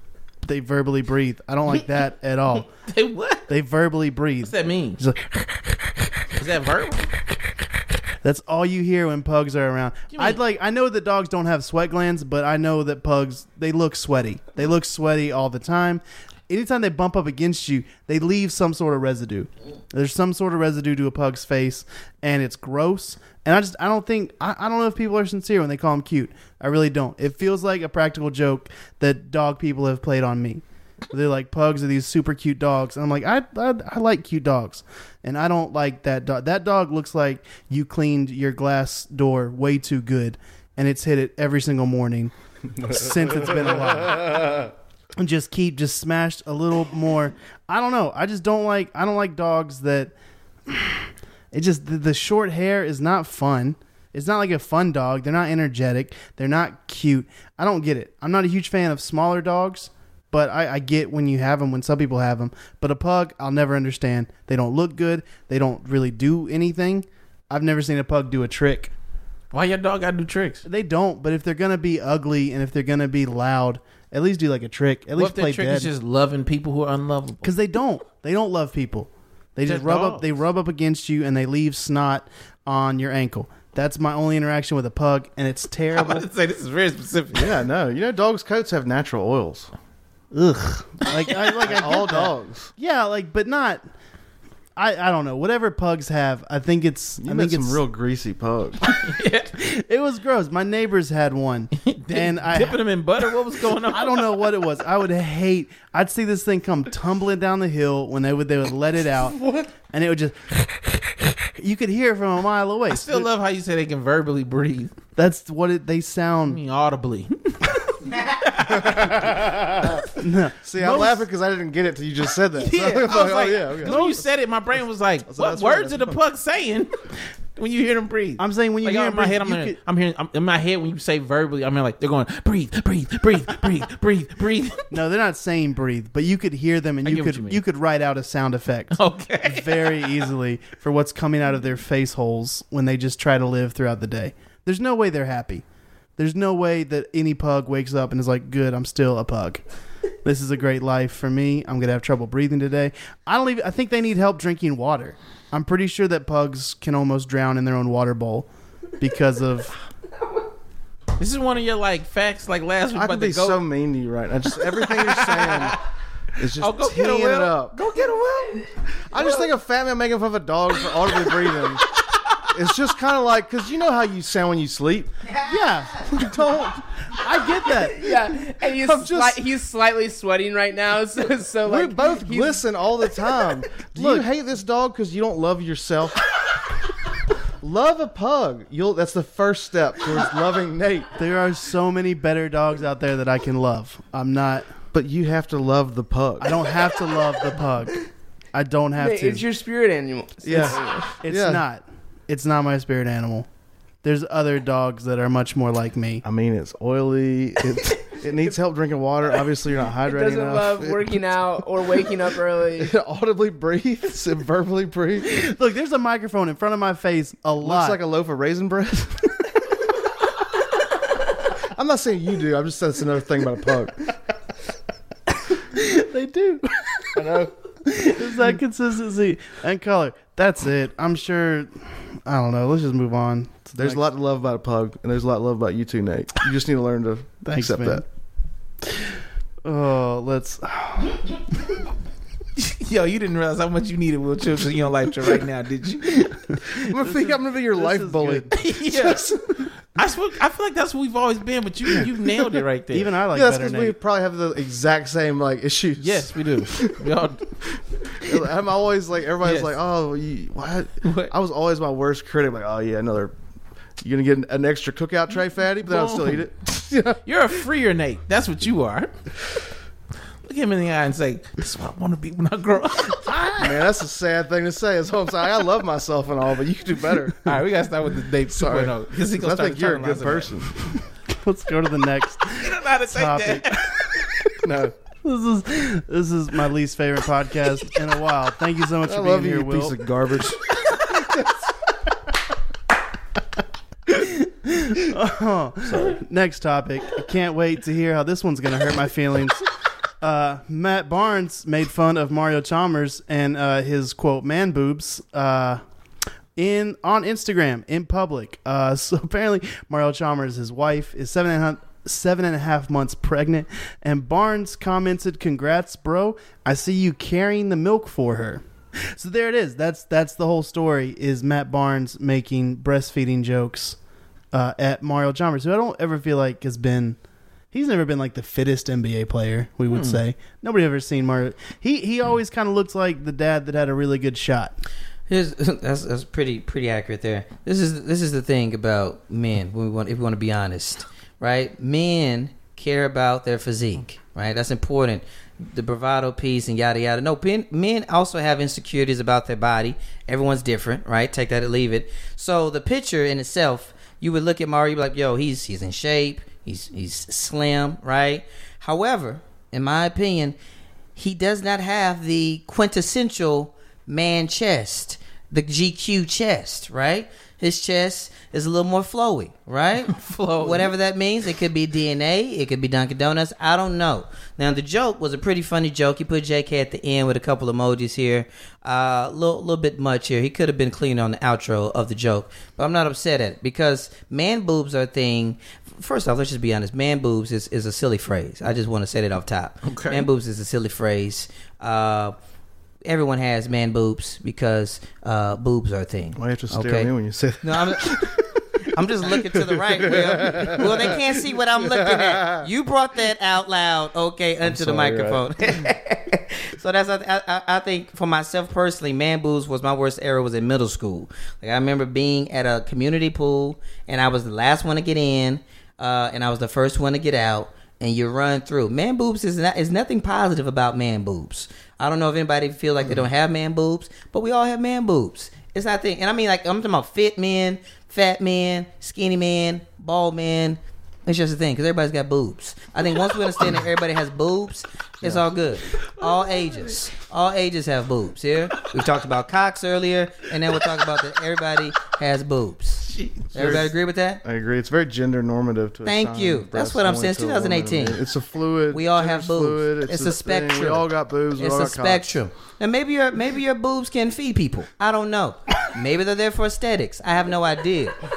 they verbally breathe. I don't like that at all. Hey, what? What's They verbally breathe. that mean? It's like, Is that verbal? that's all you hear when pugs are around. I'd like. I know that dogs don't have sweat glands, but I know that pugs they look sweaty. They look sweaty all the time. Anytime they bump up against you, they leave some sort of residue. There's some sort of residue to a pug's face, and it's gross. And I just I don't think I, I don't know if people are sincere when they call them cute. I really don't. It feels like a practical joke that dog people have played on me. They're like pugs are these super cute dogs, and I'm like, I, I I like cute dogs, and I don't like that dog. That dog looks like you cleaned your glass door way too good, and it's hit it every single morning since it's been alive. And just keep just smashed a little more. I don't know. I just don't like. I don't like dogs that. It just the, the short hair is not fun. It's not like a fun dog. They're not energetic. They're not cute. I don't get it. I'm not a huge fan of smaller dogs, but I, I get when you have them. When some people have them, but a pug, I'll never understand. They don't look good. They don't really do anything. I've never seen a pug do a trick. Why your dog gotta do tricks? They don't. But if they're gonna be ugly and if they're gonna be loud, at least do like a trick. At What if least their play trick dead is just loving people who are unlovable? because they don't they don't love people they just They're rub up dogs. they rub up against you and they leave snot on your ankle that's my only interaction with a pug and it's I'm about terrible to say this is very specific. Yeah, no. You know, dogs' coats have natural oils. ugh like i like I get All that. dogs. yeah like but not I, I don't know whatever pugs have I think it's You I make think some it's real greasy pug. it was gross my neighbors had one and I Dipping them in butter. What was going on? I don't know what it was. I would hate. I'd see this thing come tumbling down the hill when they would they would let it out, and it would just. You could hear it from a mile away. I still love how you say they can verbally breathe. That's what it, they I sound. mean, audibly. See, I'm laughing because I didn't get it till you just said that. So Yeah, I'm I was like, like, oh, yeah, okay. 'cause when you said it, my brain was like, So "What that's where words are that- the pug saying?" when you hear them breathe, I'm saying when you like, hear in my breathe, head, I'm you hearing, could- I'm hearing, I'm in my head when you say verbally, I'm hearing like they're going breathe, breathe, breathe, breathe, breathe, breathe. No, they're not saying breathe, but you could hear them, and I you get could what you you, mean. could write out a sound effect Okay, very easily for what's coming out of their face holes when they just try to live throughout the day. There's no way they're happy. There's no way that any pug wakes up and is like, "Good, I'm still a pug. This is a great life for me. I'm gonna have trouble breathing today. I don't even. I think they need help drinking water. I'm pretty sure that pugs can almost drown in their own water bowl because of this is one of your like facts, like last week I about could the be goat. so mean to you right now. Just everything you're saying is just Oh, go get a teeing it Will. up. Go get a will. I just think a fat man making fun of a dog for audibly breathing. It's just kind of like because you know how you sound when you sleep. yeah. Don't I get that. Yeah, and he's I'm just- slight- he's slightly sweating right now. So so we like both he's- listen all the time. Do Look. you hate this dog because you don't love yourself? love a pug. You'll. That's the first step towards loving Nate. There are so many better dogs out there that I can love. I'm not. But you have to love the pug. I don't have to love the pug. I don't have to. It's your spirit animal. Yeah. It's Yeah. not. It's not my spirit animal. There's other dogs that are much more like me. I mean, it's oily. It, it needs help drinking water. Obviously, you're not It hydrating doesn't enough. love It- working out or waking up early. It audibly breathes and verbally breathes. Look, there's a microphone in front of my face a lot. Looks like a loaf of raisin bread. I'm not saying you do. I'm just that's another thing about a pug. they do. I know. It's that consistency and color. That's it. I'm sure. I don't know. Let's just move on. to the There's next- a lot to love about a pug, and there's a lot to love about you too, Nate. You just need to learn to Thanks, accept man. that. Oh, let's. Yo, you didn't realize how much you needed Will Childress in your life till right now, did you? I'm gonna think I'm gonna be your life is bully. good. yes. I, swear- I feel like that's what we've always been, but you you nailed it right there. Even I like yeah, that's better because name. we probably have the exact same like issues. yes, we do. We all- I'm always like everybody's Yes. like, oh, you, what? What? I was always my worst critic. Like, oh yeah, another. You're gonna get an extra cookout tray, fatty, but then I'll still eat it. you're a freer Nate. That's what you are. Look him in the eye and say, "This is what I want to be when I grow up." all Man, that's a sad thing to say. So I'm sorry. I love myself and all, but you can do better. right, we gotta start with the Nate 2.0. Sorry, because he oh. gonna I start think you're a good internalizing person. Let's go to the next. that. You don't know how to take Topic. that. no, This is this is my least favorite podcast in a while. Thank you so much I for love being here, you, you Will. piece of garbage. Next topic. I can't wait to hear how this one's going to hurt my feelings. Uh, Matt Barnes made fun of Mario Chalmers and uh, his quote man boobs uh, in on Instagram in public. Uh, so apparently, Mario Chalmers, his wife, is seven and a half, seven and a half months pregnant, and Barnes commented, "Congrats, bro! I see you carrying the milk for her." So there it is. That's that's the whole story. Is Matt Barnes making breastfeeding jokes? uh, at Mario Chalmers, who I don't ever feel like has been. He's never been like the fittest NBA player, we would Hmm. say. Nobody ever seen Mario. He he always kind of looked like the dad that had a really good shot. Here's, that's that's pretty pretty accurate there. This is this is the thing about men. When we want, if we want to be honest, right? Men care about their physique, right? That's important. The bravado piece and yada yada. No, men, men also have insecurities about their body. Everyone's different, right? Take that or leave it. So the picture in itself, you would look at Mario, you'd be like, "Yo, he's he's in shape. He's he's slim, right?" However, in my opinion, he does not have the quintessential man chest, the GQ chest, right? His chest is a little more flowy, right? flowy. Whatever that means. It could be DNA. It could be Dunkin' Donuts. I don't know. Now, the joke was a pretty funny joke. He put JK at the end with a couple emojis here. A little, little bit much here. He could have been clean on the outro of the joke, but I'm not upset at it because man boobs are a thing. First off, let's just be honest. Man boobs is, is a silly phrase. I just want to say that off top. Okay. Man boobs is a silly phrase. Uh, everyone has man boobs because uh, boobs are a thing. Why you have to stare at me when you say that? No, I'm. I'm just looking to the right, Will. Well, they can't see what I'm looking at. You brought that out loud, okay, into the sorry, microphone. so that's I, I, I think for myself personally, man boobs was my worst era was in middle school. Like I remember being at a community pool, and I was the last one to get in, uh, and I was the first one to get out. And you run through man boobs is not is nothing positive about man boobs. I don't know if anybody feel like they don't have man boobs, but we all have man boobs. It's not a thing, and I mean like I'm talking about fit men, fat men, skinny men, bald men. It's just a thing because everybody's got boobs. I think once we understand that everybody has boobs, it's all good. All ages, all ages have boobs. Here we talked about cocks earlier, and then we'll talk about that everybody has boobs. Everybody agree with that? I agree. It's very gender normative. To Thank assign you. breasts That's what I'm only saying. to a woman. 2018. It's a fluid. We all have gender's boobs. fluid. It's, a this thing. spectrum. We all got boobs. We It's all a got cocks. spectrum. And maybe your maybe your boobs can feed people. I don't know. maybe they're there for aesthetics. I have no idea.